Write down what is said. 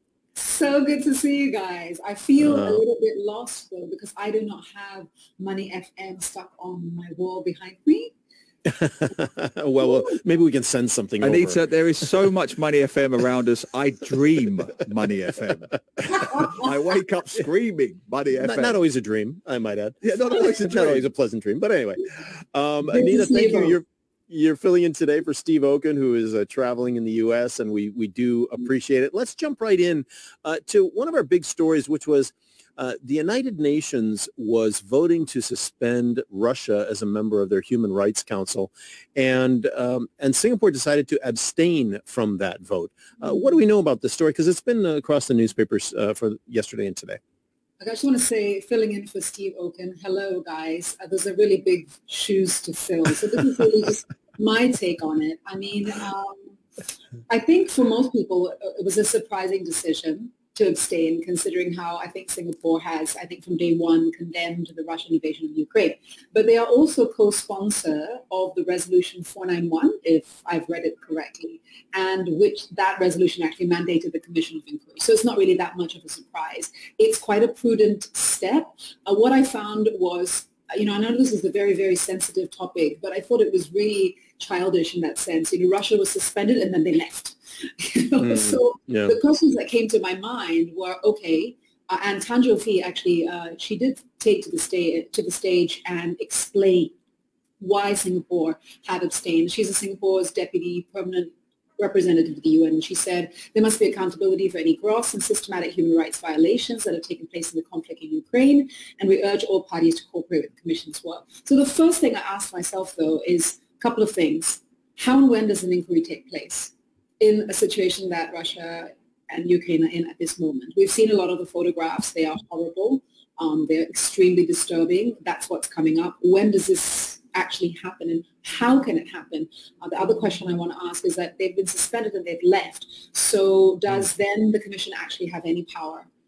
So good to see you guys. I feel uh, a little bit lost though because I do not have Money FM stuck on my wall behind me. well, well, maybe we can send something. Anita, over. there is so much Money FM around us. I dream Money FM. I wake up screaming Money not, FM. Not always a dream, I might add. Yeah, not always a dream. not always a pleasant dream. But anyway, um, Anita, thank you. You're you're filling in today for Steve Okun, who is uh, traveling in the U.S., and we we do appreciate it. Let's jump right in uh, to one of our big stories, which was uh, the United Nations was voting to suspend Russia as a member of their Human Rights Council, and um, and Singapore decided to abstain from that vote. Uh, what do we know about this story? Because it's been across the newspapers uh, for yesterday and today. I just want to say, filling in for Steve Okun, hello guys. Uh, there's a really big shoes to fill, so this is really just my take on it. I mean. Um, I think for most people, it was a surprising decision to abstain, considering how I think Singapore has, I think from day one, condemned the Russian invasion of Ukraine. But they are also co-sponsor of the resolution 491, if I've read it correctly, and which that resolution actually mandated the Commission of Inquiry. So it's not really that much of a surprise. It's quite a prudent step. Uh, what I found was you know, I know this is a very, very sensitive topic, but I thought it was really childish in that sense. You know, Russia was suspended and then they left. You know? mm, so yeah. the questions that came to my mind were, okay, uh, and Tan Jo Fee actually, uh, she did take to the stage to the stage and explain why Singapore had abstained. She's a Singapore's deputy permanent representative to the UN, and she said there must be accountability for any gross and systematic human rights violations that have taken place in the conflict in Ukraine, and we urge all parties to cooperate with the Commission's work. So the first thing I asked myself, though, is a couple of things. How and when does an inquiry take place in a situation that Russia and Ukraine are in at this moment? We've seen a lot of the photographs. They are horrible. Um, they're extremely disturbing. That's what's coming up. When does this actually happen and how can it happen? Uh, the other question I want to ask is that they've been suspended and they've left. So does mm. then the commission actually have any power